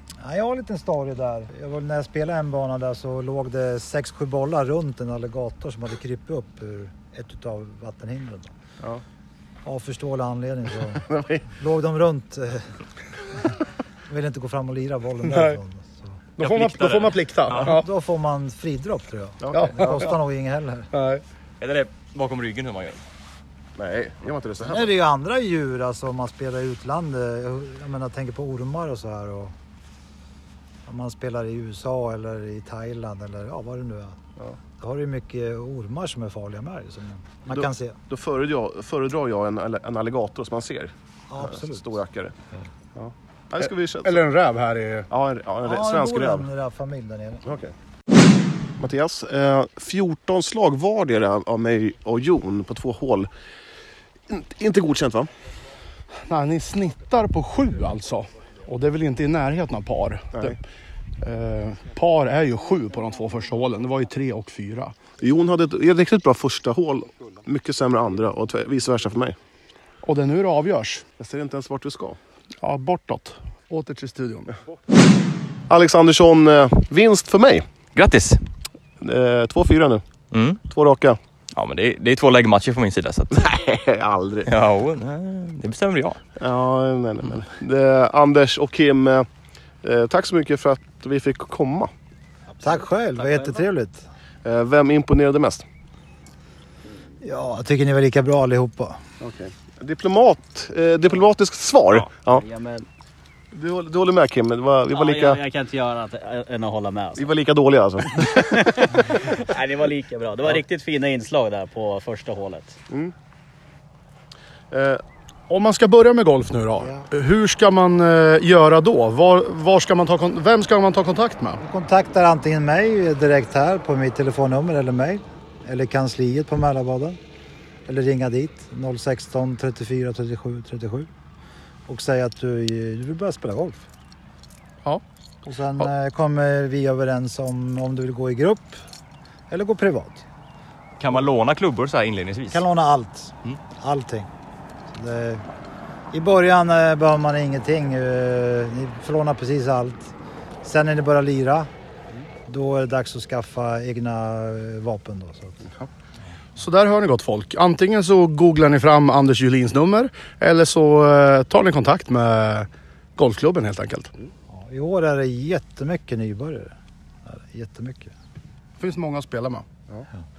Ja, jag har en liten story där. Jag var, när jag spelade en bana där så låg det sex sju bollar runt en alligator som hade krypit upp ur ett av vattenhindren. då. Ja. Av förståelig anledning så låg de runt. eh, De ville inte gå fram och lira bollen därifrån. Så. Då får, man, då får man plikta. Ja. Då får man fridropp tror jag. Okej. Det kostar nog inget heller. Nej. Eller det är bakom ryggen hur man gör. Nej, gör man inte det så Sen här? är det ju andra djur, alltså om man spelar i utlandet. Jag, jag menar, tänker på ormar och så här. Och, om man spelar i USA eller i Thailand eller ja, vad det nu är. Då har du ju mycket ormar som är farliga med dig, som man Då- kan se. Då föredrar, föredrar jag en, en alligator som man ser. Ja, absolut. Storrackare. Ja. Ja, det ska vi köra. Eller en räv här i... Ja, en, ja, en Ja, svensk det bor räv. en rävfamilj där nere. Okej. Mattias, eh, 14 slag vardera av mig och Jon på två hål. In, inte godkänt va? Nej, ni snittar på sju alltså. Och det är väl inte i närheten av par. Typ. Eh, par är ju sju på de två första hålen. Det var ju tre och fyra. Jon hade ett riktigt bra första hål, mycket sämre andra och tve- vice versa för mig. Och det är nu det avgörs. Jag ser inte ens vart vi ska. Ja, bortåt. Åter till studion. Alexandersson, eh, vinst för mig. Grattis! Eh, 2-4 nu, Mm. två raka. Ja men det är, det är två läggmatcher från min sida så att... Aldrig. Ja, jo, nej, det bestämmer jag. Ja, nej, nej, nej. Det, Anders och Kim, eh, eh, tack så mycket för att vi fick komma. Tack själv, det var jättetrevligt. Eh, Vem imponerade mest? Ja, jag tycker ni var lika bra allihopa. Diplomat, eh, diplomatiskt svar. Ja. Jajamän. Du, håller- du håller med Kim, det var, vi, var Ja, lika, jag, jag kan inte göra annat än att hålla med. Alltså. vi var lika dåliga alltså. Nej, det var lika bra. Det var riktigt fina inslag där på första hålet. Eh, Om man ska börja med golf nu då. Hur ska man eh, göra då? Var, var ska man ta kon- vem ska man ta kontakt med? Kontaktar antingen mig direkt här på mitt telefonnummer eller mig. Eller kansliet på Mälarbaden. Eller ringa dit 016 34 37 37. Och säga att du, du vill börja spela golf. Ja. Och sen eh, kommer vi överens om om du vill gå i grupp eller gå privat. Kan man låna klubbor så här inledningsvis? Kan låna allt. Allting. Det, I början eh, behöver man ingenting. eh, Ni får låna precis allt. Sen när ni börjar lira, Mm. då är det dags att skaffa egna eh, vapen. Då, så. att- Så där hör ni gott folk. Antingen så googlar ni fram Anders Julins nummer eller så eh, tar ni kontakt med golfklubben helt enkelt. Ja, I år är det jättemycket nybörjare. Ja, det är Jättemycket. Det finns många att spela med.